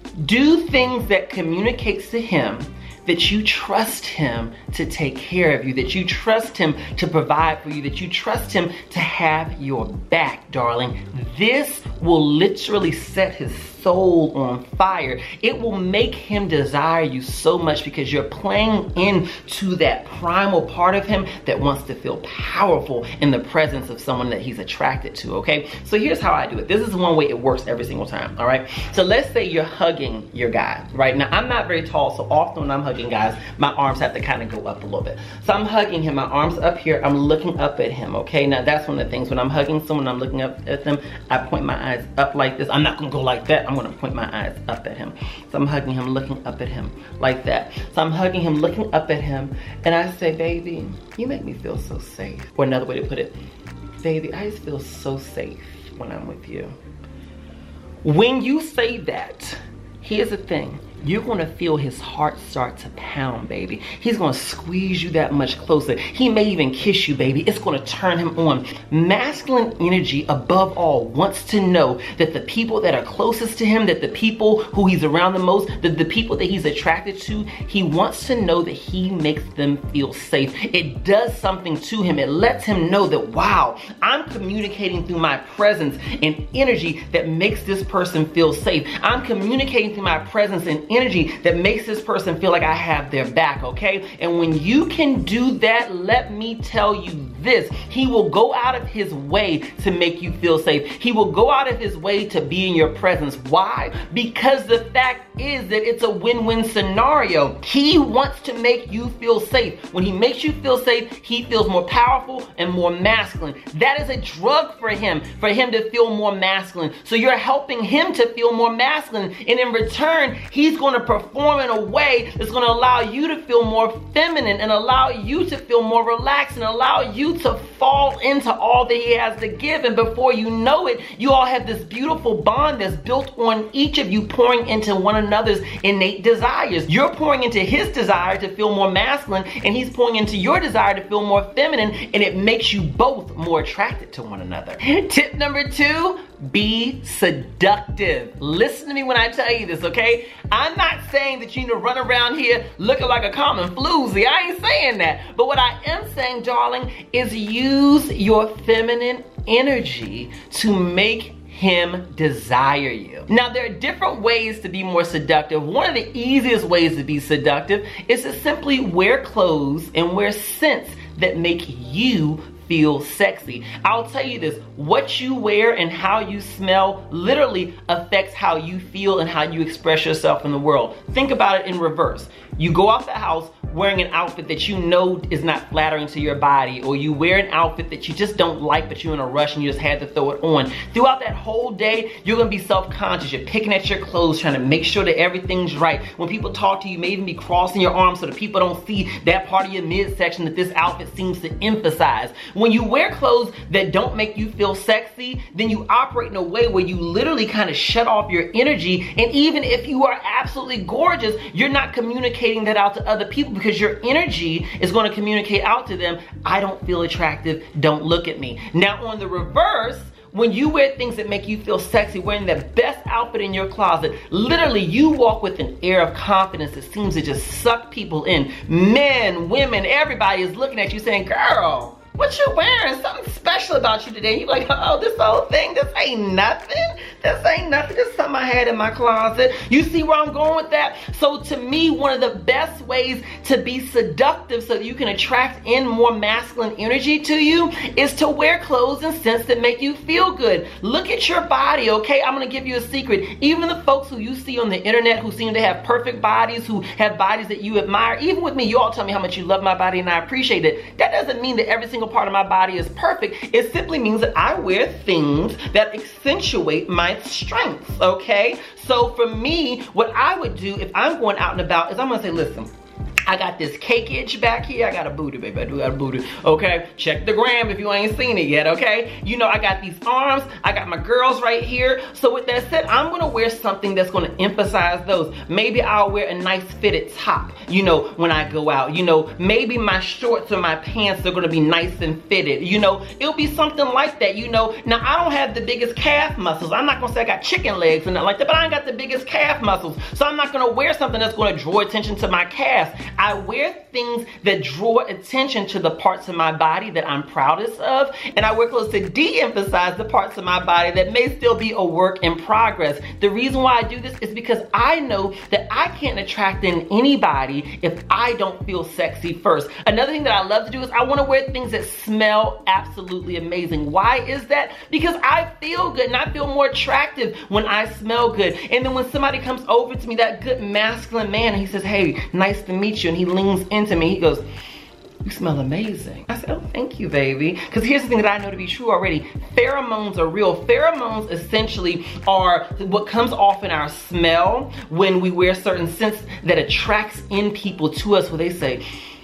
do things that communicates to him that you trust him to take care of you, that you trust him to provide for you, that you trust him to have your back, darling. This will literally set his soul on fire. It will make him desire you so much because you're playing into that primal part of him that wants to feel powerful in the presence of someone that he's attracted to, okay? So here's how I do it. This is one way it works every single time, all right? So let's say you're hugging your guy, right? Now, I'm not very tall, so often when I'm hugging guys, my arms have to kind of go up a little bit. So I'm hugging him, my arms up here, I'm looking up at him, okay? Now, that's one of the things. When I'm hugging someone, I'm looking up at them, I point my eyes up like this. I'm not gonna go like that. I'm gonna point my eyes up at him. So I'm hugging him, looking up at him like that. So I'm hugging him, looking up at him, and I say, baby, you make me feel so safe. Or another way to put it, baby, I just feel so safe when I'm with you. When you say that, here's the thing you're gonna feel his heart start to pound, baby. He's gonna squeeze you that much closer. He may even kiss you, baby. It's gonna turn him on. Masculine energy, above all, wants to know that the people that are closest to him, that the people who he's around the most, that the people that he's attracted to, he wants to know that he makes them feel safe. It does something to him. It lets him know that, wow, I'm communicating through my presence and energy that makes this person feel safe. I'm communicating through my presence and energy that makes this person feel like I have their back, okay? And when you can do that, let me tell you this. He will go out of his way to make you feel safe. He will go out of his way to be in your presence. Why? Because the fact is that it's a win-win scenario. He wants to make you feel safe. When he makes you feel safe, he feels more powerful and more masculine. That is a drug for him, for him to feel more masculine. So you're helping him to feel more masculine. And in return, he's going to perform in a way that's going to allow you to feel more feminine and allow you to feel more relaxed and allow you to fall into all that he has to give. And before you know it, you all have this beautiful bond that's built on each of you pouring into one another's innate desires. You're pouring into his desire to feel more masculine, and he's pouring into your desire to feel more feminine, and it makes you both more attracted to one another. Tip number two, be seductive. Listen to me when I tell you this, okay? I'm not saying that you need to run around here looking like a common floozy. I ain't saying that. But what I am saying, darling, is use your feminine energy to make him desire you. Now, there are different ways to be more seductive. One of the easiest ways to be seductive is to simply wear clothes and wear scents that make you feel sexy. I'll tell you this, what you wear and how you smell literally affects how you feel and how you express yourself in the world. Think about it in reverse. You go out the house wearing an outfit that you know is not flattering to your body or you wear an outfit that you just don't like but you're in a rush and you just had to throw it on. Throughout that whole day, you're gonna be self-conscious. You're picking at your clothes, trying to make sure that everything's right. When people talk to you, you may even be crossing your arms so that people don't see that part of your midsection that this outfit seems to emphasize. When you wear clothes that don't make you feel sexy, then you operate in a way where you literally kind of shut off your energy and even if you are absolutely gorgeous, you're not communicating that out to other people because your energy is going to communicate out to them, I don't feel attractive, don't look at me. Now on the reverse, when you wear things that make you feel sexy, wearing the best outfit in your closet, literally you walk with an air of confidence that seems to just suck people in. Men, women, everybody is looking at you saying, girl, what you wearing? Something special about you today. You like, oh, this whole thing, this ain't nothing. This ain't nothing. This is something I had in my closet. You see where I'm going with that? So to me, one of the best ways to be seductive so you can attract in more masculine energy to you is to wear clothes and scents that make you feel good. Look at your body, okay? I'm gonna give you a secret. Even the folks who you see on the internet who seem to have perfect bodies, who have bodies that you admire, even with me, you all tell me how much you love my body and I appreciate it. That doesn't mean that every single single part of my body is perfect. It simply means that I wear things that accentuate my strengths, okay? So for me, what I would do if I'm going out and about is I'm gonna say, listen, I got this cake itch back here. I got a booty, baby. I do got a booty. Okay. Check the gram if you ain't seen it yet. Okay. You know, I got these arms. I got my girls right here. So with that said, I'm to wear something that's to emphasize those. Maybe I'll wear a nice fitted top, you know, when I go out. You know, maybe my shorts or my pants are to be nice and fitted. You know, it'll be something like that. You know, now I don't have the biggest calf muscles. I'm not to say I got chicken legs and nothing like that, but I ain't got the biggest calf muscles. So I'm not to wear something that's to draw attention to my calves. Wear things that draw attention to the parts of my body that I'm proudest of, and I wear clothes to de-emphasize the parts of my body that may still be a work in progress. The reason why I do this is because I know that I can't attract in anybody if I don't feel sexy first. Another thing that I love to do is I wanna wear things that smell absolutely amazing. Why is that? Because I feel good and I feel more attractive when I smell good. And then when somebody comes over to me, that good masculine man, and he says, hey, nice to meet you, and he leans into me. He goes, you smell amazing. I said, oh, thank you, baby. Because here's the thing that I know to be true already. Pheromones are real. Pheromones essentially are what comes off in our smell when we wear certain scents that attracts in people to us where they say,